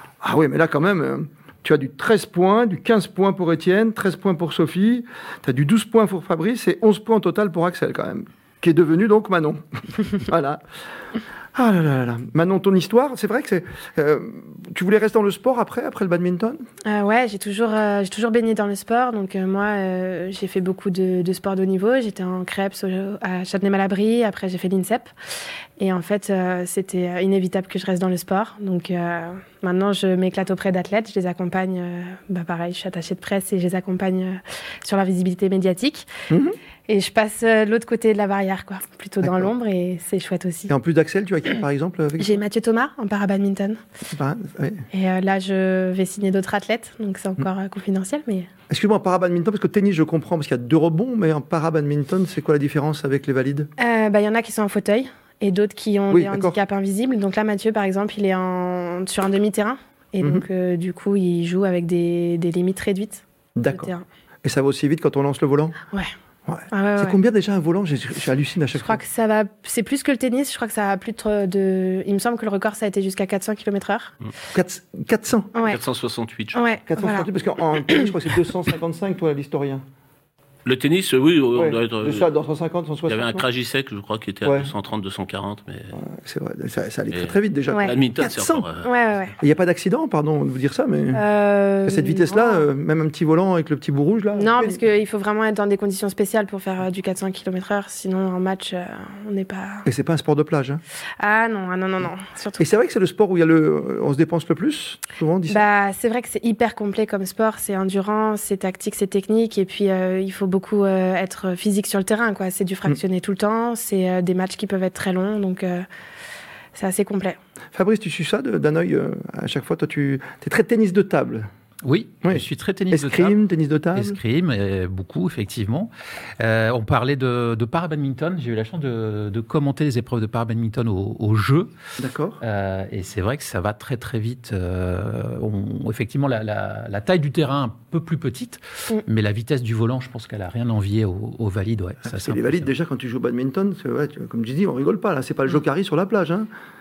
ah oui, mais là quand même, euh, tu as du 13 points, du 15 points pour Étienne, 13 points pour Sophie, tu as du 12 points pour Fabrice et 11 points en total pour Axel quand même, qui est devenu donc Manon. voilà. Ah là là là là. Manon, ton histoire, c'est vrai que c'est. euh, tu voulais rester dans le sport après, après le badminton Euh, ouais, j'ai toujours, euh, j'ai toujours baigné dans le sport. Donc, euh, moi, euh, j'ai fait beaucoup de, de sport de haut niveau. J'étais en Krebs au- à Châtenay-Malabry. Après, j'ai fait l'INSEP. Et en fait, euh, c'était euh, inévitable que je reste dans le sport. Donc, euh, maintenant, je m'éclate auprès d'athlètes. Je les accompagne. euh, bah, pareil, je suis attachée de presse et je les accompagne euh, sur leur visibilité médiatique. Mhm. Et je passe euh, de l'autre côté de la barrière, quoi. Plutôt dans D'accord. l'ombre. Et c'est chouette aussi. Et en plus d'Axel, tu as qui par exemple avec... Ah, J'ai Mathieu Thomas en para-badminton. Par- ouais. Et euh, là, je vais signer d'autres athlètes. Donc, c'est encore Mhm. euh, confidentiel, mais... Excuse-moi, en para-badminton, parce que tennis, je comprends, parce qu'il y a deux rebonds, mais en para-badminton, c'est quoi la différence avec les valides Euh, bah, Il y en a qui sont en fauteuil et d'autres qui ont Oui, des d'accord. handicaps invisibles. Donc là, Mathieu, par exemple, il est en... sur un demi-terrain. Et Mhm. donc, euh, du coup, il joue avec des, des limites réduites. de D'accord. terrain. Et ça va aussi vite quand on lance le volant Ah ouais, ouais, C'est ouais. combien déjà un volant J'ai- J'hallucine à Je chaque fois. crois que ça va. C'est plus que le tennis. Je crois que ça a plus de. de- Il me semble que le record, ça a été jusqu'à 400 km/h. Quatre- 400. Ouais. 468. je crois. Ouais. 400 voilà. parce qu'en tennis, je crois que c'est 255, toi, l'historien. Le tennis, euh, oui, on Ouais, doit être, euh, 200, 250, Il 160. y avait un non Krajicek, je crois, qui était à Ouais. 230, 240, mais C'est vrai, ça, ça allait très Et- très vite déjà. Ouais. badminton, c'est 400. encore. euh, Ouais, ouais, ouais. Il n'y a pas d'accident, pardon de vous dire ça, mais Euh, à cette vitesse-là, non. euh, même un petit volant avec le petit bout rouge, là. Non, parce qu'il faut vraiment être dans des conditions spéciales pour faire euh, du 400 km/h. Sinon, en match, euh, on n'est pas. Et c'est pas un sport de plage. hein. Ah non, ah non, non, non. Surtout Et c'est vrai que c'est le sport où il y a le, euh, on se dépense le plus, souvent, on dit ça. Bah, c'est vrai que c'est hyper complet comme sport, c'est endurant, c'est tactique, c'est technique, et puis euh, il faut beaucoup euh, être physique sur le terrain, quoi. C'est du fractionné tout le temps, c'est euh, des matchs qui peuvent être très longs, donc euh, c'est assez complet. Fabrice, tu suis ça de- d'un œil euh, à chaque fois. Toi, tu es très tennis de table. Oui, Oui. je suis très tennis de table. Escrime, tennis de table. Escrime, euh, beaucoup, effectivement. Euh, on parlait de, de para-badminton. J'ai eu la chance de, de commenter les épreuves de para-badminton au, au jeu. D'accord. Euh, et c'est vrai que ça va très, très vite. Euh, on- effectivement, la, la- la taille du terrain un peu plus petite, Mm. mais la vitesse du volant, je pense qu'elle a rien envié aux, aux valides. Ouais, Ça, Parce c'est que les valides, impressionnant. déjà, quand tu joues au badminton, c'est- ouais, tu- comme tu dis, on rigole pas. Là, c'est pas le jokari sur la plage. hein.